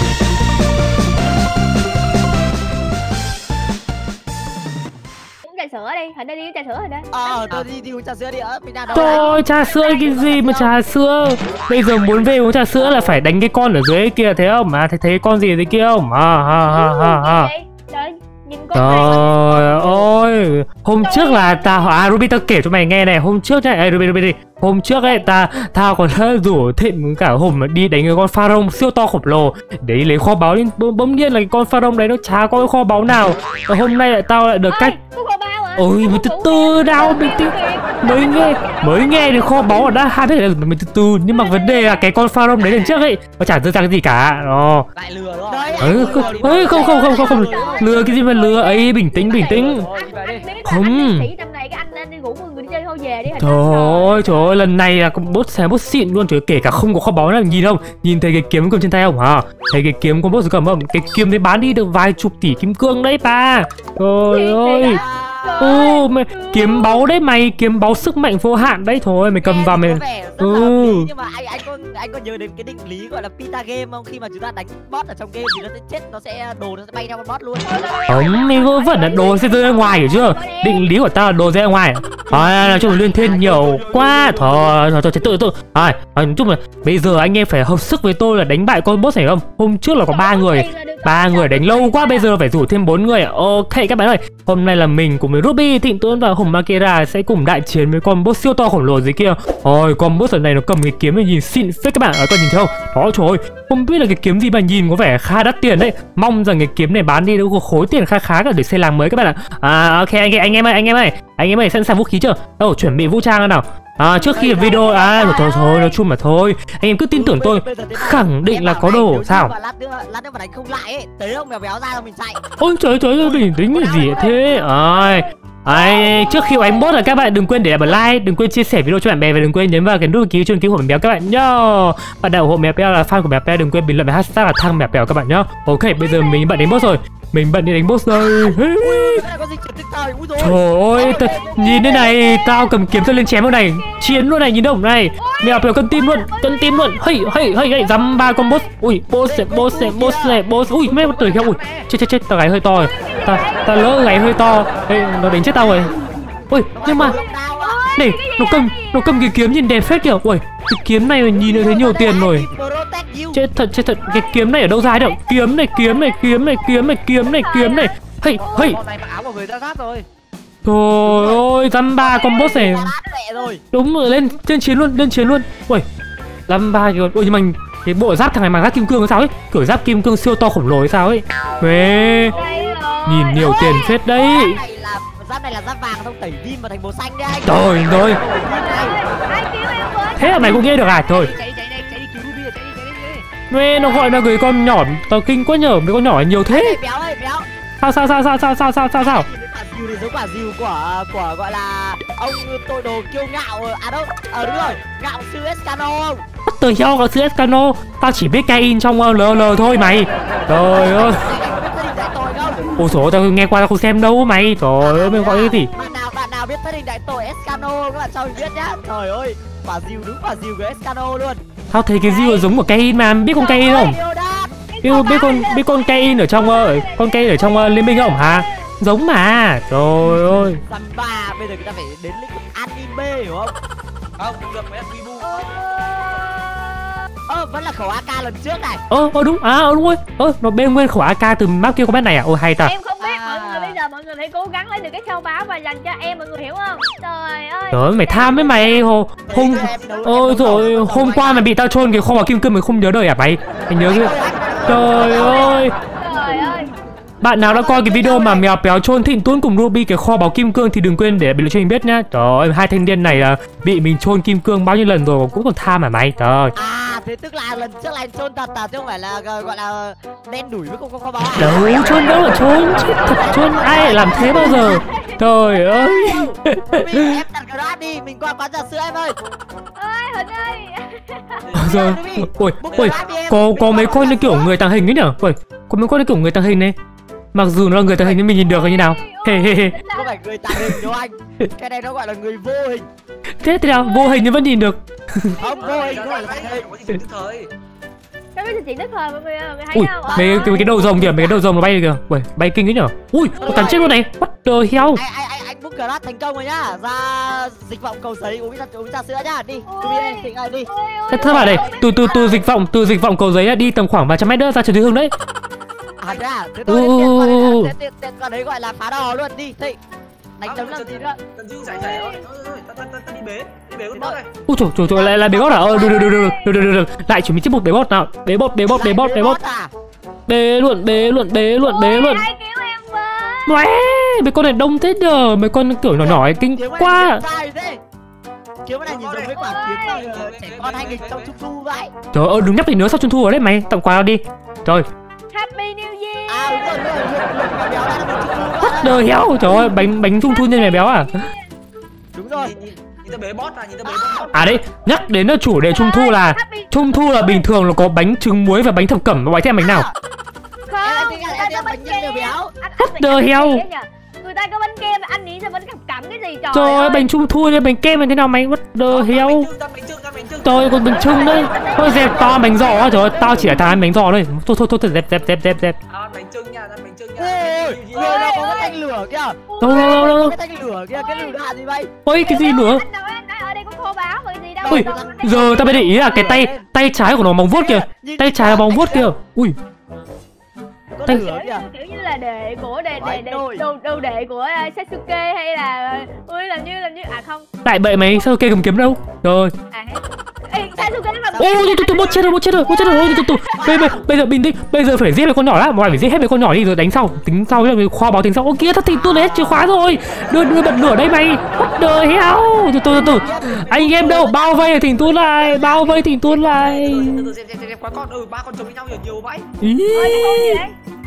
sữa đi hình đây đi uống trà sữa rồi đây ờ tôi đi đi uống trà sữa đi ớ mình đang đâu Thôi, trà sữa cái gì mà trà sữa? Bây giờ muốn về uống trà sữa là phải đánh cái con ở dưới kia thấy không? À, thấy thấy con gì dưới kia không? À, ha ha ha ha. Trời nhìn con này Trời ơi, hôm trước là tao à Ruby tao kể cho mày nghe này, hôm trước này, Ê, Ruby Ruby đi. Hôm trước ấy ta tao còn đã rủ Thịnh với cả Hùng mà đi đánh cái con pharaoh siêu to khổng lồ để lấy kho báu nhưng bỗng nhiên là cái con pharaoh đấy nó chả có cái kho báu nào. Và hôm nay lại tao lại được cách Ôi, à Ôi, mày từ từ mày đủ từ- mới nghe mới nghe được kho báu ở đã hai biết là mình từ từ nhưng mà vấn đề là cái con pharaoh đấy lần trước ấy nó chả đưa ra cái gì cả. Đó. lại lừa đúng không Đấy, Ừ, không, không không không không không lừa cái gì mà lừa ấy bình tĩnh bình tĩnh Không. anh sĩ tầm này cái anh nên đi ngủ người đi chơi thôi về đi hình Trời ơi, trời ơi, lần này là con boss xé boss xịn luôn trời kể cả không có kho báu nào nhìn không nhìn thấy cái kiếm cầm trên tay không hả thấy cái kiếm con boss cầm không cái kiếm đấy bán đi được vài chục tỷ kim cương đấy ba trời ơi ô mày kiếm báu đấy mày kiếm báu sức mạnh vô hạn đấy thôi mày cầm vào mày Ừ. lý nhưng mà anh anh có anh có nhớ đến cái định lý gọi là pita game không khi mà chúng ta đánh boss ở trong game thì nó sẽ chết nó sẽ đồ nó sẽ bay theo con boss luôn Không, mày vớ vẩn là đồ sẽ rơi ra ngoài hiểu chưa? Định lý của tao là đồ rơi ra ngoài. Thôi, nói chung là liên thiên nhiều quá. Thôi, thôi, thôi, tự tự. Thôi, nói chung là bây giờ anh em phải hợp sức với tôi là đánh bại con boss này không? Hôm trước là có ba người, ba người đánh lâu quá bây giờ phải rủ thêm bốn người. À? Ok các bạn ơi, hôm nay là mình cùng với Ruby, Thịnh Tuấn và Hùng Makera sẽ cùng đại chiến với con boss siêu to khổng lồ dưới kia. Ôi, con boss ở này nó cầm cái kiếm này nhìn xịn phết các bạn. Ở con nhìn thấy không? Đó trời ơi, không biết là cái kiếm gì mà nhìn có vẻ khá đắt tiền đấy. Mong rằng cái kiếm này bán đi được khối tiền khá khá cả để xây làng mới các bạn ạ. À ok anh anh em ơi, anh em ơi, anh em ơi sẵn sàng vũ khí chưa? Đâu chuẩn bị vũ trang nào. À, trước khi video à thôi thôi thôi nói chung mà thôi. Anh em cứ tin tưởng tôi khẳng định là có đồ sao? Mà lát nữa lát nữa mà đánh không lại ấy. Tới ông mèo béo ra là mình chạy. Ôi trời trời ơi bình tĩnh là gì thế? Ai ai trước khi đánh boss là các bạn đừng quên để lại một like đừng quên chia sẻ video cho bạn bè và đừng quên nhấn vào cái nút đăng ký trên kênh của mèo béo các bạn nhá. Bạn nào ủng hộ mèo béo là fan của mèo béo đừng quên bình luận với hashtag là thăng mèo béo các bạn nhá. Ok bây giờ mình bận đánh boss rồi mình bận đi đánh boss rồi rồi Trời ơi, ta, nhìn đây này, tao cầm kiếm tao lên chém luôn này. Chiến luôn này, nhìn đâu này Mèo mèo cân tim luôn, cân tim luôn. Hây, hây, hây, hây, dăm ba con boss. Ui, boss này, boss này, boss này, boss. Ui, mẹ tuổi không, ui, chết, chết, chết, tao gáy hơi to rồi. Ta, ta lỡ gáy hơi to. Ê, nó đánh chết tao rồi. Ui, nhưng mà, á này, nó cầm, nó cầm cái kiếm nhìn đẹp phết kìa. Ui, cái kiếm này nhìn thấy nhiều tiền rồi Chết thật, chết thật, cái kiếm này ở đâu ra đấy Kiếm này, kiếm này, kiếm này, kiếm này, kiếm này, kiếm này. Rát rồi. Trời ơi, dăm ba con boss này. đúng rồi lên lên chiến luôn lên chiến luôn. Ui năm ba rồi ui nhưng mà cái bộ giáp thằng này mặc giáp kim cương sao ấy? Kiểu giáp kim cương siêu to khổng lồ hay sao ấy? Mê nhìn nhiều tiền phết đấy. giáp này là giáp vàng xong tẩy tim vào thành màu xanh đấy anh. Trời ơi. Thế là mày cũng nghe được à? Thôi mê nó gọi là người con nhỏ. Tao kinh quá nhở mấy con nhỏ nhiều thế. Ê, béo ơi béo. Sao sao sao sao sao sao sao sao sao? Dìu này giống quả dìu của của gọi là ông tội đồ kiêu ngạo. À đâu? Ờ đúng rồi. Ngạo sư Escano không? What the hell sư Escano? Tao chỉ biết cây in trong uh, LL thôi mày. Trời ơi. ôi dồi tao nghe qua tao không xem đâu mày. Trời ơi mày gọi cái gì? bạn nào bạn nào biết thất hình đại tội Escano các bạn cho mình biết nhá. Trời ơi quả dìu đúng quả dìu của Escano luôn tao thấy cái gì giống của cây in mà biết con cây in không? Biết biết con biết con cây in ở trong ờ, con cây ở trong ờ, liên minh không? Hả? Giống mà. Trời ơi. Dăm ba bây giờ người ta phải đến lĩnh vực anime hiểu không? Không không được mấy Weibo ơ vẫn là khẩu AK lần trước này. Ơ ơ đúng. À ờ, đúng rồi. Ơ nó bên nguyên khẩu AK từ map kia có bên này à? Ôi hay ta. Em không biết mọi người bây giờ mọi người phải cố gắng lấy được cái sao báo và dành cho em mọi người hiểu không? Trời ơi trời ơi mày tham với mày hồ hôm ôi rồi hôm qua mày bị tao chôn cái kho bảo kim cương mày không nhớ đời à mày? Mày nhớ chưa trời ơi! Bạn nào đã coi cái video mà mèo béo chôn thịnh tuấn cùng ruby cái kho báu kim cương thì đừng quên để bình luận cho mình biết nhá. Trời ơi hai thanh niên này là bị mình chôn kim cương bao nhiêu lần rồi mà cũng còn tham à mày trời à thế tức là lần trước là anh trôn thật à chứ không phải là ờ, gọi là đen đủi với không có báo à? Đâu chôn đâu là chôn thật chôn ai lại làm thế bao giờ? Trời ơi. Ruby, em đặt cái đó đi mình qua quán trà sữa em ơi. Ơi. Hình ơi rồi ôi ôi có có mấy con như kiểu người tàng hình ấy nhở? Ôi có mấy con như kiểu người tàng hình này mặc dù nó là người tàng hình nhưng mình nhìn được là như nào. Hê hê hê. Không phải người tàng hình đâu anh. Cái này nó gọi là người vô hình. Thế thế nào? Vô hình nhưng vẫn nhìn được. Không vô hình không phải là hình. Có thời. Cái biết chuyện tức thời mọi người ơi, mọi người thấy ui không? mấy cái, mấy cái đầu rồng kìa mấy cái đầu rồng nó bay kìa. Ui bay kinh ấy nhở? Ui nó cắn chết luôn này. What the hell? Anh anh anh anh book crash thành công rồi nhá. Ra dịch vọng cầu giấy uống trà uống trà sữa nhá. Đi tụi đi tỉnh ơi đi. Thế thưa bạn này, từ từ từ dịch vọng từ dịch vọng cầu giấy đi tầm khoảng vài trăm mét nữa ra Trần Duy Hưng đấy. Thật ra, thế tôi đến tiền con đấy, tiền, tiền, con đấy gọi là phá đò luôn, đi, thịnh Đánh chấm làm gì nữa Tần Dương giải giải thôi, ta, ta, ta, ta đi bế, đi bế con bot này Ôi trời, trời, trời, lại là bế bot à? Được, được, được, được, được, được, được, lại chuẩn bị tiếp một bế bot nào Bế bot, bế bot, bế bot, bế bot Bế luôn, bế luôn, bế luôn, bế luôn Mẹ, mấy con này đông thế nhờ, mấy con kiểu nhỏ nhỏ kinh quá kiếm này nhìn giống với quả kiếm này, trẻ con hay nghịch trong trung thu vậy trời ơi đừng nhắc đến nữa sao trung thu ở đấy mày tặng quà tao đi trời happy new Đờ heo trời ơi, bánh bánh trung thu nhân mèo béo à? Đúng rồi. À đấy, nhắc đến chủ đề trung thu là Trung thu là bình thường là có bánh trứng muối và bánh thập cẩm và bánh thêm bánh nào? Không, What heo. hell? Nghĩ nhỉ? Người ta có bánh kem anh nghĩ sao bánh cẩm cẩm cái gì? Trời Trời ơi, bánh trung thu như bánh kem là thế nào mày? What the hell? Trời ơi, còn bánh trưng đấy. Thôi dẹp tao bánh giò trời ơi, tao chỉ là ăn bánh giò thôi. Thôi thôi thôi, dẹp dẹp dẹp dẹp dẹp. À, bánh trưng nha bánh trưng nha. Ôi người nào có cái thanh lửa kia Đâu đâu đâu đâu cái thanh lửa kia cái lửa đạn gì vậy? Ôi, cái gì nữa? Ui, giờ tao mới để ý là cái tay tay trái của nó móng vuốt kìa. Tay trái là móng vuốt kìa. Ui, có Tay- kiểu, như- kiểu như là đệ của đệ đệ đệ đồ đồ đệ của uh, Sasuke hay là ui làm như làm như à không. Lại bậy mày, sao kê cầm kiếm đâu. Rồi. À Ô, từ từ, một chết rồi, một chết rồi, một chết rồi, ôi, từ từ Bây, giờ bình tĩnh, bây giờ phải giết mấy con nhỏ đã. Mọi phải giết hết mấy con nhỏ đi rồi đánh sau. Tính sau, cái là kho báo tính sau. Ô kia, thắt thịt tôi lấy hết chìa khóa rồi. Đưa, đưa bật lửa đây mày. What the hell? Từ từ từ Anh em đâu, bao vây thỉnh tuôn lại Bao vây thỉnh tuôn lại. Ừ